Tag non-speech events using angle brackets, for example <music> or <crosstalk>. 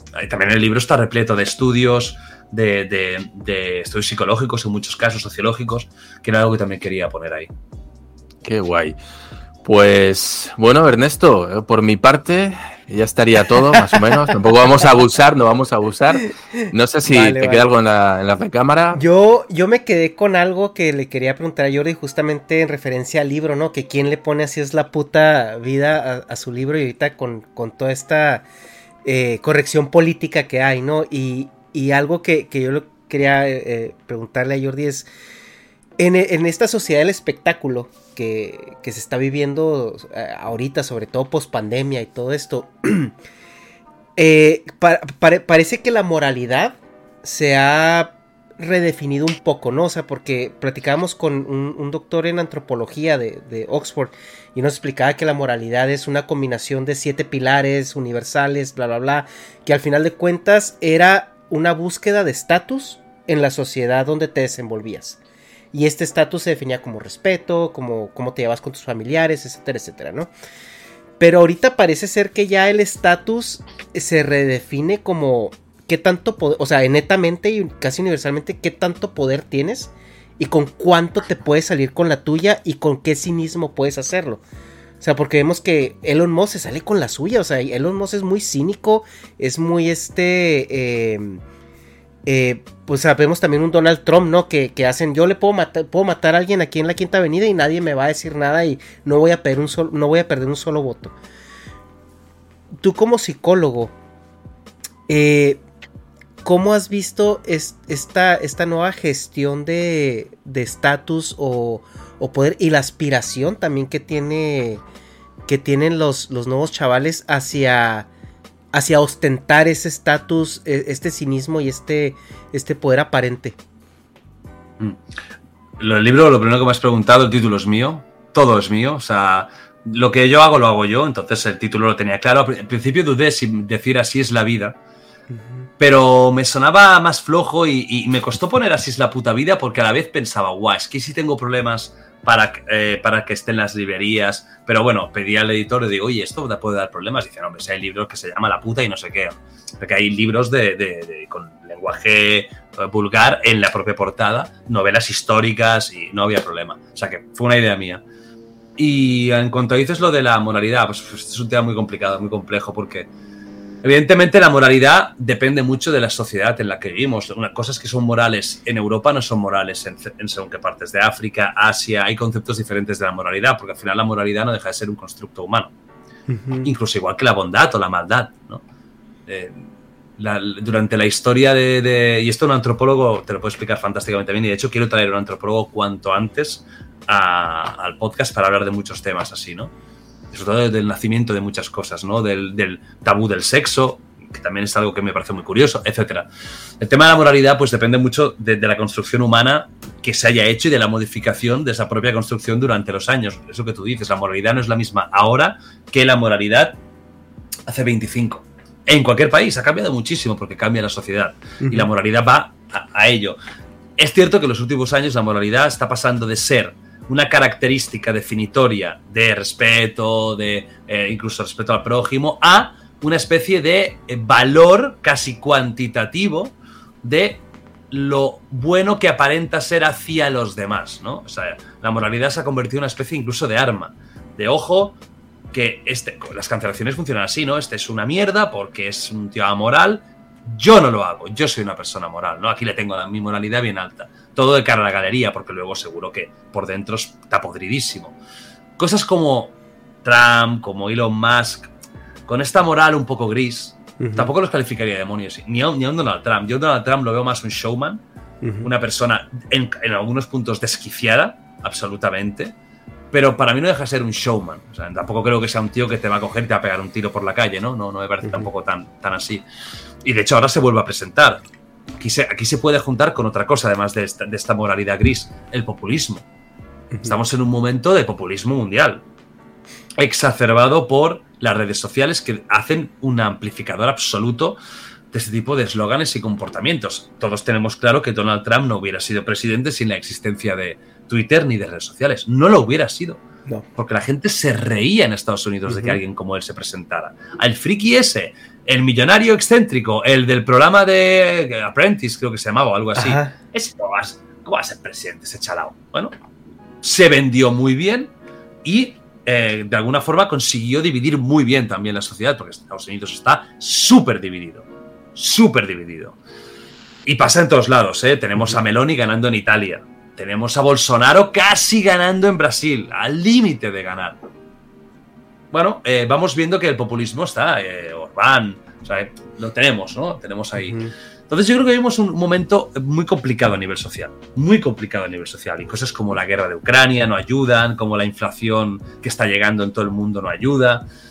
También el libro está repleto de estudios, de, de- de estudios psicológicos, en muchos casos sociológicos, que era algo que también quería poner ahí. Qué guay. Pues bueno, Ernesto, eh, por mi parte, ya estaría todo, más o menos. <laughs> Tampoco vamos a abusar, no vamos a abusar. No sé si Vale, te vale. queda algo en la, en la recámara. Yo, yo me quedé con algo que le quería preguntar a Jordi justamente en referencia al libro, ¿no? Que quién le pone así es la puta vida a, a su libro y ahorita con, con toda esta eh, corrección política que hay, ¿no? Y, y algo que, que yo quería eh, preguntarle a Jordi es, en, en esta sociedad del espectáculo que, se está viviendo eh, ahorita, sobre todo post pandemia y todo esto, <clears throat> eh, pa- pare- parece que la moralidad se ha redefinido un poco, ¿no? O sea, porque platicábamos con un, un doctor en antropología de, de Oxford y nos explicaba que la moralidad es una combinación de siete pilares universales, bla, bla, bla, que al final de cuentas era una búsqueda de estatus en la sociedad donde te desenvolvías. Y este estatus se definía como respeto, como cómo te llevas con tus familiares, etcétera, etcétera, ¿no? Pero ahorita parece ser que ya el estatus se redefine como qué tanto poder, o sea, netamente y casi universalmente, qué tanto poder tienes y con cuánto te puedes salir con la tuya y con qué cinismo puedes hacerlo. O sea, porque vemos que Elon Musk se sale con la suya. O sea, Elon Musk es muy cínico, es muy este. eh, eh, pues sabemos también un Donald Trump, ¿no? Que, que hacen, yo le puedo matar, puedo matar a alguien aquí en la Quinta Avenida y nadie me va a decir nada y no voy a perder un solo, no voy a perder un solo voto. Tú como psicólogo, eh, ¿cómo has visto es- esta, esta nueva gestión de de estatus o, o poder y la aspiración también que tiene que tienen los, los nuevos chavales hacia hacia ostentar ese estatus, e- este cinismo y este, este poder aparente. Lo del libro, lo primero que me has preguntado, el título es mío, todo es mío, o sea, lo que yo hago lo hago yo, entonces el título lo tenía claro. Al principio dudé si decir así es la vida, pero me sonaba más flojo y, y me costó poner así es la puta vida porque a la vez pensaba, guau, es que si tengo problemas para, eh, para que estén las librerías, pero bueno, pedí al editor y digo, oye, esto puede dar problemas. Y dice, no, hombre, si hay libros que se llama La puta y no sé qué, porque hay libros de, de- con lenguaje eh, vulgar en la propia portada, novelas históricas y no había problema. O sea que fue una idea mía. Y en cuanto dices lo de la moralidad, pues, pues, es un tema muy complicado, muy complejo, porque evidentemente la moralidad depende mucho de la sociedad en la que vivimos. Cosas que son morales en Europa no son morales en, en según qué partes de África, Asia. Hay conceptos diferentes de la moralidad, porque al final la moralidad no deja de ser un constructo humano. Incluso igual que la bondad o la maldad, ¿no? Eh, la- durante la historia de, de- Y esto un antropólogo te lo puede explicar fantásticamente bien. Y de hecho quiero traer un antropólogo cuanto antes a- al podcast para hablar de muchos temas así, ¿no? Sobre todo del nacimiento de muchas cosas, ¿no? Del, del tabú del sexo, que también es algo que me parece muy curioso, etcétera. El tema de la moralidad, pues depende mucho de, de la construcción humana que se haya hecho y de la modificación de esa propia construcción durante los años. Eso que tú dices, la moralidad no es la misma ahora que la moralidad hace 25. En cualquier país ha cambiado muchísimo porque cambia la sociedad y la moralidad va a, a ello. Es cierto que en los últimos años la moralidad está pasando de ser una característica definitoria de respeto, de eh, incluso respeto al prójimo, a una especie de eh, valor casi cuantitativo de lo bueno que aparenta ser hacia los demás, ¿no? O sea, la moralidad se ha convertido en una especie incluso de arma, de ojo, que este, las cancelaciones funcionan así, ¿no? Este es una mierda porque es un tío amoral. Yo no lo hago, yo soy una persona moral, ¿no? Aquí le tengo mi moralidad bien alta. Todo de cara a la galería, porque luego seguro que por dentro está podridísimo. Cosas como Trump, como Elon Musk, con esta moral un poco gris, tampoco los calificaría de demonios, ni a, ni a un Donald Trump. Yo a Donald Trump lo veo más un showman, una persona en, en algunos puntos desquiciada, absolutamente, pero para mí no deja de ser un showman. O sea, tampoco creo que sea un tío que te va a coger y te va a pegar un tiro por la calle, ¿no? No, no me parece tampoco tan, tan así. Y de hecho ahora se vuelve a presentar. Aquí se, aquí se puede juntar con otra cosa, además de esta, de esta moralidad gris, el populismo. Estamos en un momento de populismo mundial, exacerbado por las redes sociales que hacen un amplificador absoluto de este tipo de eslóganes y comportamientos. Todos tenemos claro que Donald Trump no hubiera sido presidente sin la existencia de Twitter ni de redes sociales. No lo hubiera sido. No. Porque la gente se reía en Estados Unidos de que alguien como él se presentara. Al friki ese, el millonario excéntrico, el del programa de Apprentice, creo que se llamaba o algo así. Ajá. Ese no va, ¿Cómo va a ser presidente ese chalao? Bueno, se vendió muy bien y eh, de alguna forma consiguió dividir muy bien también la sociedad, porque Estados Unidos está súper dividido, súper dividido. Y pasa en todos lados, ¿eh? Tenemos a Meloni ganando en Italia, tenemos a Bolsonaro casi ganando en Brasil, al límite de ganar. Bueno, eh, vamos viendo que el populismo está, eh, Orbán, o sea, lo tenemos, ¿no? Tenemos ahí. Entonces yo creo que vivimos un momento muy complicado a nivel social, muy complicado a nivel social, y cosas como la guerra de Ucrania no ayudan, como la inflación que está llegando en todo el mundo no ayuda.